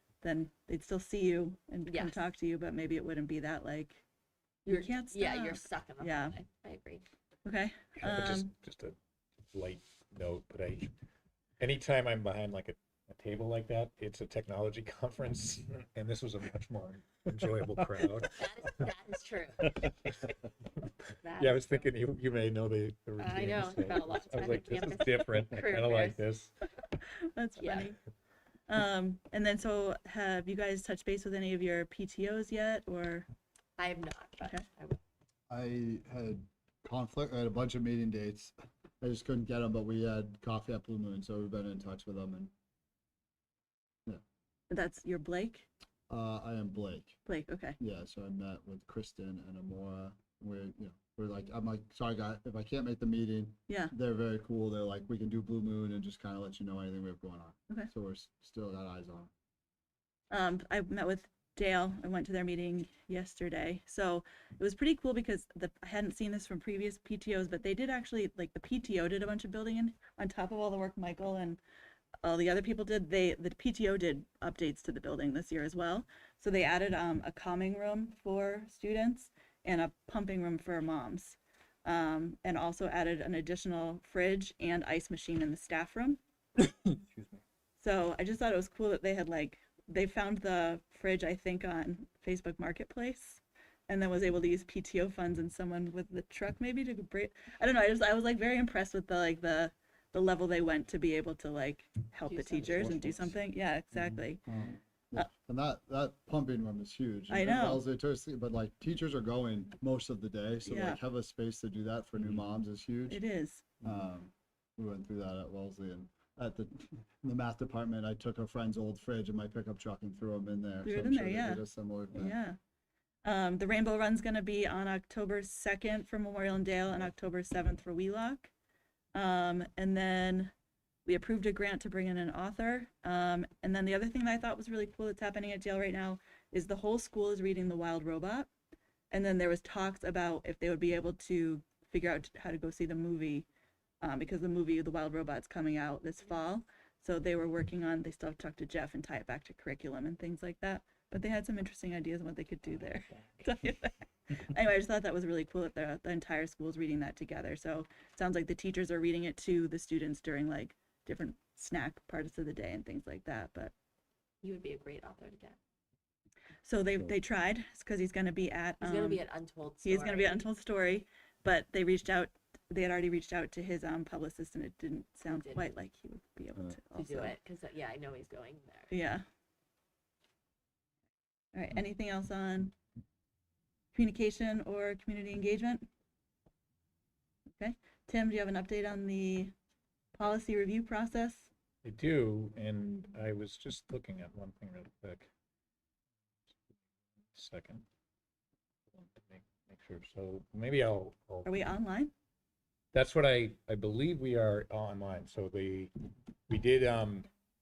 then they'd still see you and come Yes. talk to you, but maybe it wouldn't be that like you You're- can't stop. Yeah, you're stuck in the Yeah. hallway. I agree. okay. Yeah, but just Um, just a light note, but I anytime I'm behind like a, a table like that, it's a technology conference, and this was a much more enjoyable crowd. That is, that is true. That yeah, is I was true. thinking you you may know the, the routine. I know, so spent a lot of I was time like, at this is campus different. I for kind of like affairs. this. That's Yeah. funny. Um, and then so have you guys touched base with any of your PTOs yet or I have not, but Okay. I will. I had conflict. I had a bunch of meeting dates. I just couldn't get them, but we had coffee at Blue Moon, so we've been in touch with them. And that's your Blake? uh, I am Blake. Blake, okay. Yeah, so I met with Kristen and Amora. We're you know we're like I'm like sorry guys if I can't make the meeting. Yeah. They're very cool. They're like we can do Blue Moon and just kind of let you know anything we have going on. Okay. So we're s- still got eyes on. um, I met with Dale. I went to their meeting yesterday, so it was pretty cool because the I hadn't seen this from previous PTOs, but they did actually like the PTO did a bunch of building in on top of all the work Michael and all the other people did. They the PTO did updates to the building this year as well. So they added um, a calming room for students and a pumping room for moms, um, and also added an additional fridge and ice machine in the staff room. Excuse me. So I just thought it was cool that they had like they found the fridge I think on Facebook Marketplace, and then was able to use PTO funds and someone with the truck maybe to break. I don't know. I just I was like very impressed with the like the the level they went to be able to like help Do the something. teachers and do Resourceful. something. Yeah, exactly. Um, Yeah. and that that pumping room is huge. I It know. allows it to sleep, but like teachers are going most of the day, so Yeah. Mm-hmm. like have a space to do that for new moms is huge. Mm-hmm. It is. Um, we went through that at Wellesley and at the in the math department. I took a friend's old fridge in my pickup truck and threw them in there. Threw it I'm in there, they yeah. did a similar thing. Yeah. Um, the Rainbow Run's gonna be on October second for Memorial and Dale and October seventh for Wheelock. Um, and then we approved a grant to bring in an author. Um, and then the other thing that I thought was really cool that's happening at Dale right now is the whole school is reading The Wild Robot. And then there was talks about if they would be able to figure out how to go see the movie, um, because the movie The Wild Robot's coming out this fall. So they were working on. They still have to talk to Jeff and tie it back to curriculum and things like that. But they had some interesting ideas on what they could Oh, do there. Tell you that. anyway, I just thought that was really cool that the, the entire school is reading that together. So it sounds like the teachers are reading it to the students during like different snack parts of the day and things like that. But You would be a great author to get. so they they tried because he's going to be at. He's gonna um, be an untold story. He's going to be at Untold Story, but they reached out. They had already reached out to his um publicist, and it didn't sound didn't. quite like he would be able Uh, to, to do also- it because yeah, I know he's going there. Yeah. All right, anything else on communication or community engagement? Okay, Tim, do you have an update on the policy review process? I do, and I was just looking at one thing real quick. Second. Make, make sure. So maybe I'll. I'll Are we online? That's what I, I believe we are online. So the, we did, um,